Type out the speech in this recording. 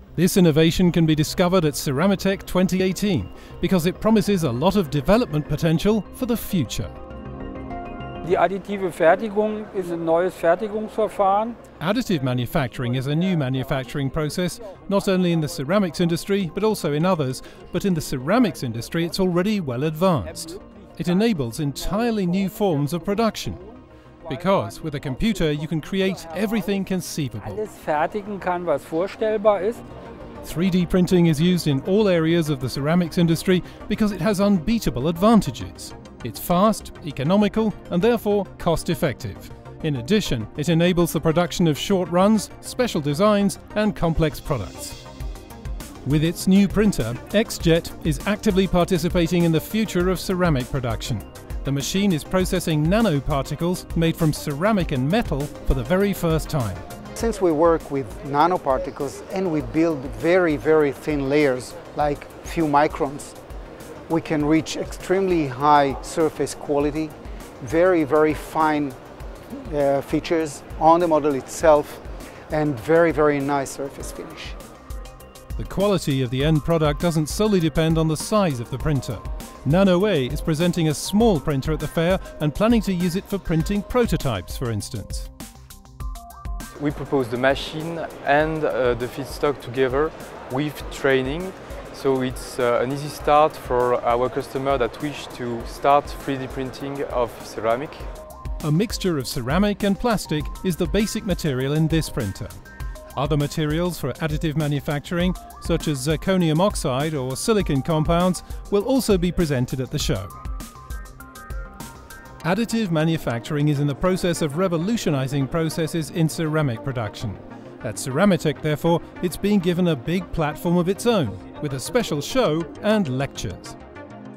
This innovation can be discovered at Ceramitec 2018 because it promises a lot of development potential for the future. Die additive Fertigung ist ein neues Fertigungsverfahren. Additive manufacturing is a new manufacturing process, not only in the ceramics industry but also in others, but in the ceramics industry it's already well advanced. It enables entirely new forms of production. Because with a computer you can create everything conceivable. Alles fertigen kann, was vorstellbar ist. 3D printing is used in all areas of the ceramics industry because it has unbeatable advantages. It's fast, economical, and therefore cost effective. In addition, it enables the production of short runs, special designs, and complex products. With its new printer, XJet is actively participating in the future of ceramic production. The machine is processing nanoparticles made from ceramic and metal for the very first time. Since we work with nanoparticles and we build very, very thin layers, like few microns, we can reach extremely high surface quality, very, very fine uh, features on the model itself, and very, very nice surface finish. The quality of the end product doesn't solely depend on the size of the printer. Nanoe is presenting a small printer at the fair and planning to use it for printing prototypes, for instance. We propose the machine and uh, the feedstock together with training so it's uh, an easy start for our customer that wish to start 3D printing of ceramic. A mixture of ceramic and plastic is the basic material in this printer. Other materials for additive manufacturing, such as zirconium oxide or silicon compounds, will also be presented at the show. Additive manufacturing is in the process of revolutionizing processes in ceramic production. At Ceramitec, therefore, it's being given a big platform of its own, with a special show and lectures.